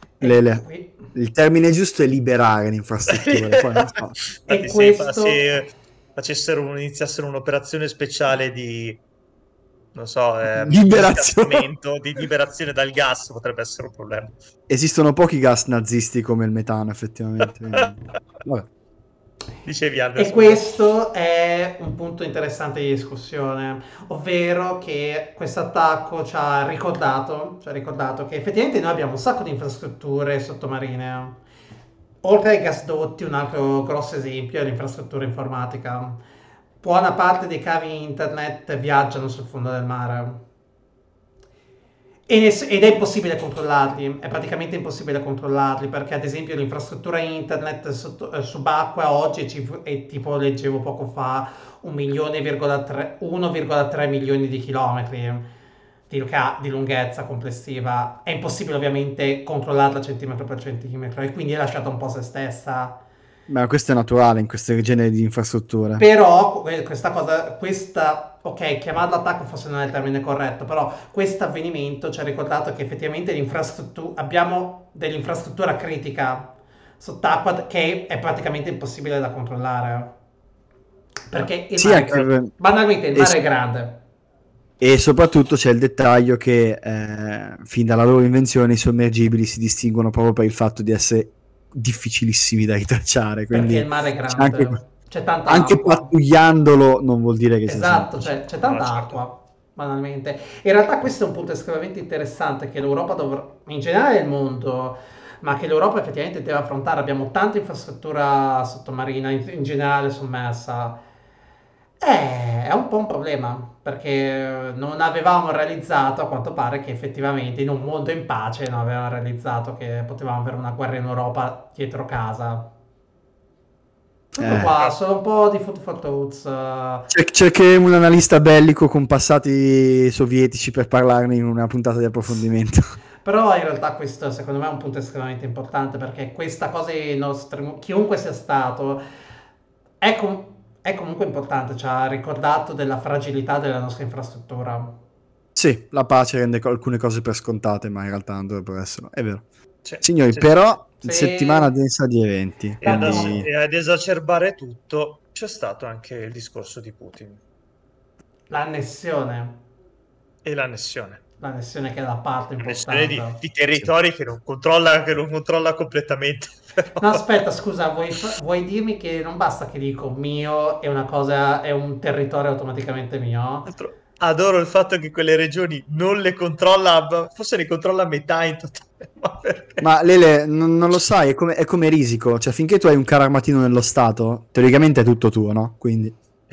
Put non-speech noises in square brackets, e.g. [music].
Lele, il termine giusto è liberare le infrastrutture. [laughs] poi so. Infatti, E questo- se facessero un- iniziassero un'operazione speciale di non so, eh, Liberazione. di liberazione dal gas potrebbe essere un problema. Esistono pochi gas nazisti come il metano, effettivamente. Vabbè. Dicevi Anderson. E questo è un punto interessante di discussione, ovvero che questo attacco ci ha ricordato, ci ha ricordato che effettivamente noi abbiamo un sacco di infrastrutture sottomarine. Oltre ai gasdotti, un altro grosso esempio è l'infrastruttura informatica. Buona parte dei cavi internet viaggiano sul fondo del mare. Ed è impossibile controllarli, è praticamente impossibile controllarli perché ad esempio l'infrastruttura internet sotto- eh, subacquea oggi è tipo leggevo poco fa un milione virgola tre- 1,3 milioni di chilometri di, di lunghezza complessiva. È impossibile ovviamente controllarla centimetro per centimetro e quindi è lasciata un po' se stessa. Ma questo è naturale in questo genere di infrastrutture. Però que- questa cosa, questa, ok, chiamarla attacco forse non è il termine corretto, però questo avvenimento ci ha ricordato che effettivamente abbiamo dell'infrastruttura critica sott'acqua che è praticamente impossibile da controllare. Perché il Sì, mare, anche- banalmente il e mare s- è grande. E soprattutto c'è il dettaglio che eh, fin dalla loro invenzione i sommergibili si distinguono proprio per il fatto di essere difficilissimi da ritracciare. Quindi perché il mare è c'è grande. anche, C'è tanta anche acqua. pattugliandolo non vuol dire che sia Esatto, semplice. c'è, c'è tanta No, certo. acqua, banalmente. In realtà questo è un punto estremamente interessante che l'Europa dovrà, in generale il mondo, ma che l'Europa effettivamente deve affrontare. Abbiamo tanta infrastruttura sottomarina, in, in generale sommersa. Eh, è un po' un problema, perché non avevamo realizzato, a quanto pare, che effettivamente in un mondo in pace non avevamo realizzato che potevamo avere una guerra in Europa dietro casa. Tutto Eh. qua, solo un po' di food for thoughts. eh, Cer- cercheremo un analista bellico con passati sovietici per parlarne in una puntata di approfondimento. [laughs] Però in realtà questo secondo me è un punto estremamente importante perché questa cosa nostri, chiunque sia stato, è, com- è comunque importante, ci ha ricordato della fragilità della nostra infrastruttura. Sì, la pace rende alcune cose per scontate, ma in realtà non dovrebbero esserlo. È vero. Sì, Signori, sì, però, Sì. settimana densa di eventi. E ad, quindi- e ad esacerbare tutto c'è stato anche il discorso di Putin L'annessione, e l'annessione. L'annessione che è la parte L'annessione di, importante. di territori che non controlla, che non controlla completamente. [laughs] però. No, aspetta, scusa, vuoi, vuoi dirmi che non basta che dico mio è una cosa, è un territorio automaticamente mio? Adoro il fatto che quelle regioni non le controlla, forse ne controlla metà in totale. [laughs] Ma? Ma Lele, non, non lo sai, è come, è come risico, cioè finché tu hai un carro armatino nello Stato, teoricamente è tutto tuo, no? Quindi...